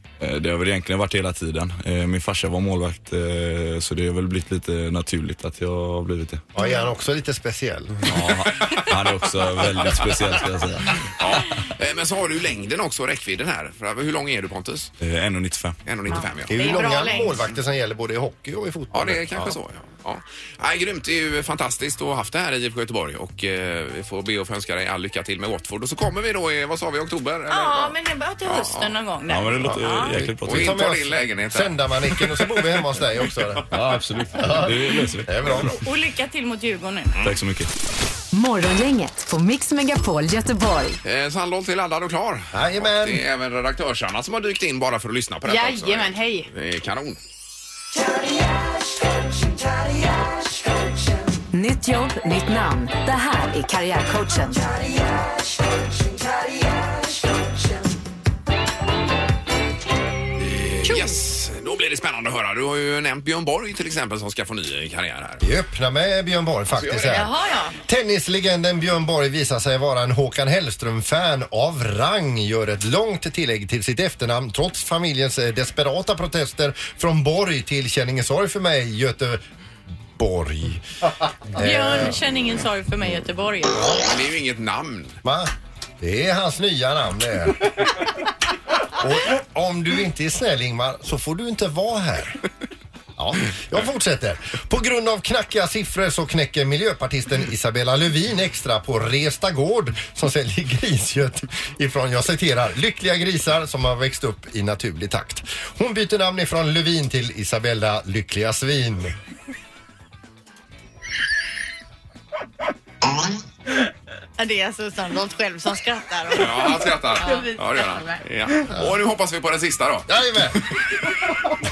Eh, Det har väl egentligen varit hela tiden. Eh, Min farsa var målvakt eh, så det har väl blivit lite naturligt att jag har blivit det. Ja, är han också lite speciell? Ja, han- han är också väldigt speciell ska jag säga. Ja. Eh, Men så har du längden också, räckvidden här. För hur lång är du Pontus? Eh, 1,95. 1,95 ja. Det är ju Det är bra långa längd. målvakter som gäller både i hockey och i fotboll. Ja, det är kanske så. Ja. Ja. Nej, grymt, det är ju fantastiskt att ha haft det här i IFK Göteborg och eh, vi får be och få önska dig all lycka till med Watford. Och så kommer vi då i, vad sa vi, oktober? Eller? Ja, men det var till hösten någon gång där. Ja men det låter eh, Ja. jäkligt bra. Och till. in på din lägenhet. där. Sändarmanicken och så bor vi hemma hos dig också. Ja absolut, det löser vi. Det är bra. Och lycka till mot Djurgården nu. Tack så mycket. Morgongänget på Mix Megapol Göteborg. Eh, Sandholt är laddad och klar. Jajamän. Och Det är även redaktörsarna som har dykt in bara för att lyssna på detta också. Jajamän, hej. Det är kanon. Nytt jobb, nytt namn. Det här är Karriärcoachen. Yes, då blir det spännande att höra. Du har ju nämnt Björn Borg till exempel som ska få ny karriär här. Vi öppnar med Björn Borg faktiskt här. Jaha, ja. Tennislegenden Björn Borg visar sig vara en Håkan Hellström-fan av rang. Gör ett långt tillägg till sitt efternamn trots familjens eh, desperata protester från Borg till Känningesorg för mig, Göteborg. Björn känner ingen sorg för mig i Göteborg. Men det är ju inget namn. Va? Det är hans nya namn det. är. Och om du inte är snäll Ingmar så får du inte vara här. Ja, jag fortsätter. På grund av knackiga siffror så knäcker miljöpartisten Isabella Lövin extra på Resta Gård som säljer griskött ifrån, jag citerar, lyckliga grisar som har växt upp i naturlig takt. Hon byter namn ifrån Lövin till Isabella Lyckliga Svin. Ja, Det är alltså Sandholt själv som skrattar. Ja, han skrattar. Ja, vi Ja, det gör han. Ja. Och nu hoppas vi på den sista då. Jajamän!